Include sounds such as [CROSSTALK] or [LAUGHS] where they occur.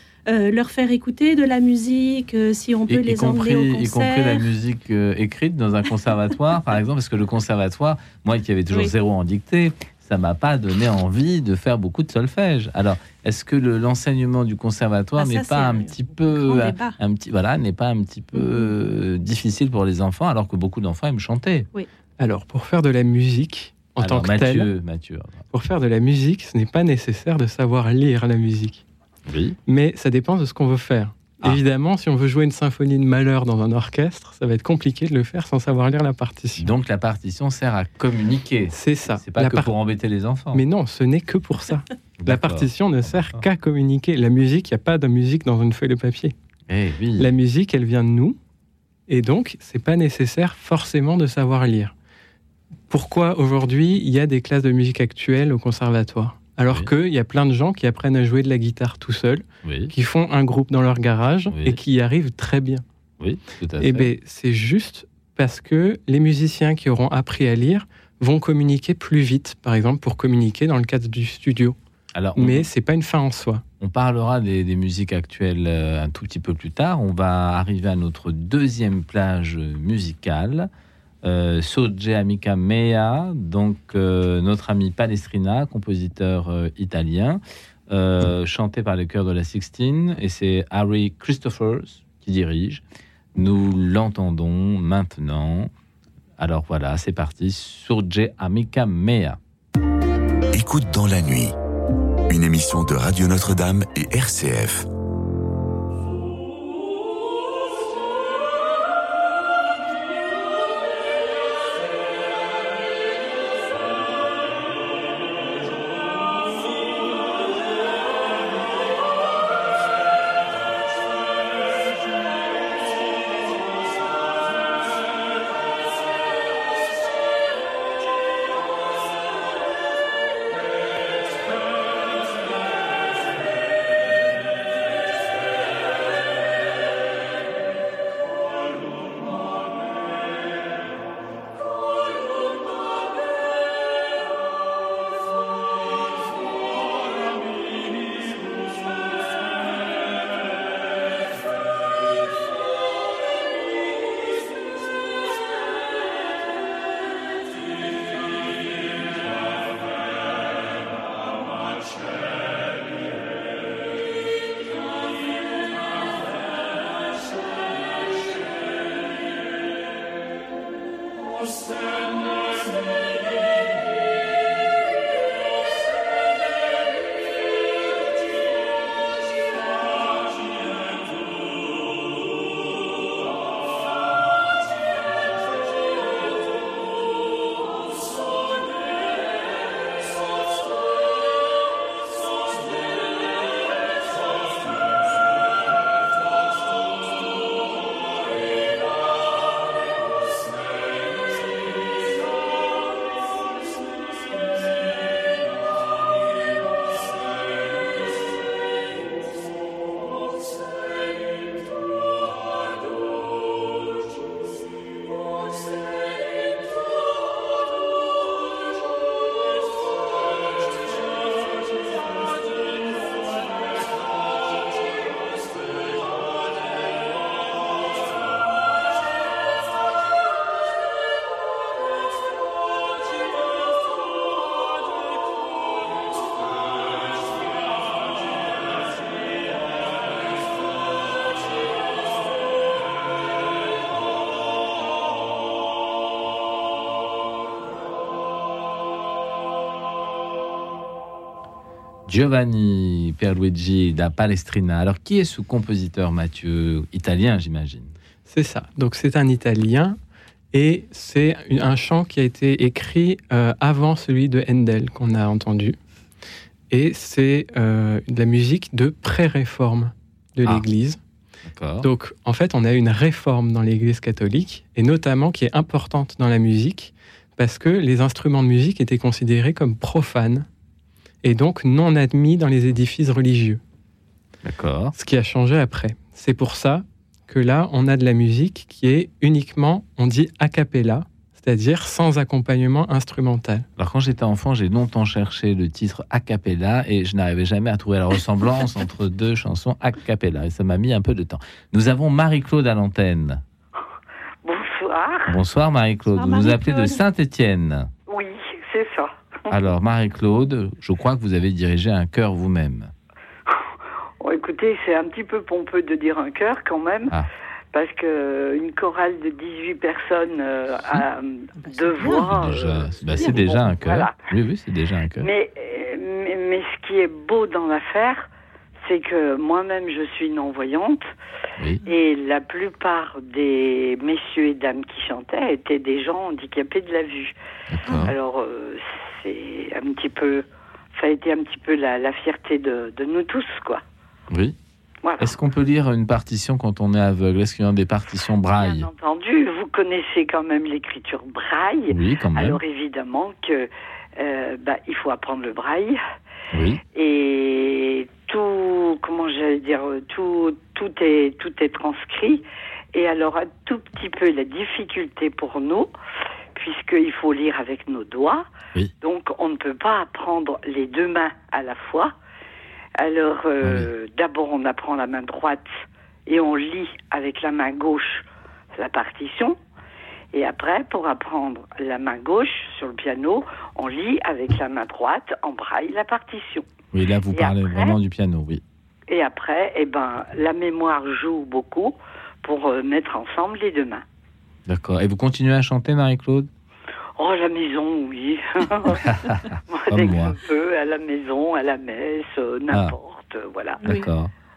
Euh, leur faire écouter de la musique, euh, si on peut les emmener au concert. Y compris la musique euh, écrite dans un conservatoire, par exemple, parce que le conservatoire, moi qui avais toujours zéro en dictée, ça m'a pas donné envie de faire beaucoup de solfège. Alors, est-ce que l'enseignement du conservatoire ah, n'est pas un petit peu, un, petit, voilà, n'est pas un petit peu difficile pour les enfants, alors que beaucoup d'enfants aiment chanter? Oui. Alors, pour faire de la musique en tant que Mathieu, Mathieu, pour faire de la musique, ce n'est pas nécessaire de savoir lire la musique. Mais ça dépend de ce qu'on veut faire. Ah. Évidemment, si on veut jouer une symphonie de malheur dans un orchestre, ça va être compliqué de le faire sans savoir lire la partition. Donc la partition sert à communiquer. C'est ça. C'est pas que pour embêter les enfants. Mais non, ce n'est que pour ça. [LAUGHS] la partition ne sert qu'à communiquer. La musique, il n'y a pas de musique dans une feuille de papier. Eh oui. La musique, elle vient de nous, et donc c'est pas nécessaire forcément de savoir lire. Pourquoi aujourd'hui il y a des classes de musique actuelles au conservatoire? Alors qu'il y a plein de gens qui apprennent à jouer de la guitare tout seuls, qui font un groupe dans leur garage et qui y arrivent très bien. Oui, tout à eh fait. Et bien, c'est juste parce que les musiciens qui auront appris à lire vont communiquer plus vite, par exemple, pour communiquer dans le cadre du studio. Alors, Mais c'est pas une fin en soi. On parlera des, musiques actuelles euh, un tout petit peu plus tard. On va arriver à notre deuxième plage musicale euh, Amica Mea, donc euh, notre ami Palestrina, compositeur euh, italien, euh, chanté par le chœur de la Sixtine, et c'est Harry Christophers qui dirige. Nous l'entendons maintenant. Alors voilà, c'est parti. Surge Amica Mea. Écoute dans la nuit, une émission de Radio Notre-Dame et RCF. Giovanni Pierluigi da Palestrina. Alors, qui est ce compositeur, Mathieu? Italien, j'imagine. C'est ça. Donc, c'est un Italien et c'est un chant qui a été écrit euh, avant celui de Handel qu'on a entendu. Et c'est euh, de la musique de pré-réforme de Ah. l'Église. Donc, en fait, on a une réforme dans l'Église catholique, et notamment qui est importante dans la musique, parce que les instruments de musique étaient considérés comme profanes, et donc non admis dans les édifices religieux, D'accord. ce qui a changé après. C'est pour ça que là, on a de la musique qui est uniquement, on dit a cappella, c'est-à-dire sans accompagnement instrumental. Alors, quand j'étais enfant, j'ai longtemps cherché le titre a cappella et je n'arrivais jamais à trouver la ressemblance [LAUGHS] entre deux chansons a cappella. Et ça m'a mis un peu de temps. Nous avons Marie-Claude à l'antenne. Bonsoir. Bonsoir Marie-Claude. Vous nous appelez de. Saint-Étienne. Oui, c'est ça. [LAUGHS] Alors Marie-Claude, je crois que vous avez dirigé un chœur vous-même. Bon, écoutez, c'est un petit peu pompeux de dire un chœur quand même, Ah. parce que une chorale de 18 personnes euh, à deux c'est bien. voix. Déjà- euh, bah, c'est déjà un chœur. Voilà. Oui, oui, c'est déjà un chœur. mais, euh, mais, mais ce qui est beau dans l'affaire, c'est que moi-même je suis non-voyante Oui. et la plupart des messieurs et dames qui chantaient étaient des gens handicapés de la vue. Alors, euh, c'est un petit peu. Ça a été un petit peu la, la fierté de, de nous tous, quoi. Oui. Voilà. Est-ce qu'on peut lire une partition quand on est aveugle? Est-ce qu'il y a des partitions braille? Bien entendu, vous connaissez quand même l'écriture braille. Oui, quand même. Alors évidemment que euh, bah, il faut apprendre le braille Oui. et tout, comment j'allais dire, tout, tout est tout est transcrit. Et alors un tout petit peu la difficulté pour nous, puisqu'il faut lire avec nos doigts. Oui. Donc on ne peut pas apprendre les deux mains à la fois. Alors euh, d'abord on apprend la main droite et on lit avec la main gauche la partition. Et après, pour apprendre la main gauche sur le piano, on lit avec la main droite en braille la partition. Oui, là, vous Et parlez après vraiment du piano, oui. Et après, eh ben, la mémoire joue beaucoup pour euh, mettre ensemble les deux mains. D'accord. Et vous continuez à chanter, Marie-Claude? Oh, la maison, oui. [LAUGHS] Moi, Comme dès que moi. je peux, à la maison, à la messe, euh, n'importe, euh, voilà. D'accord.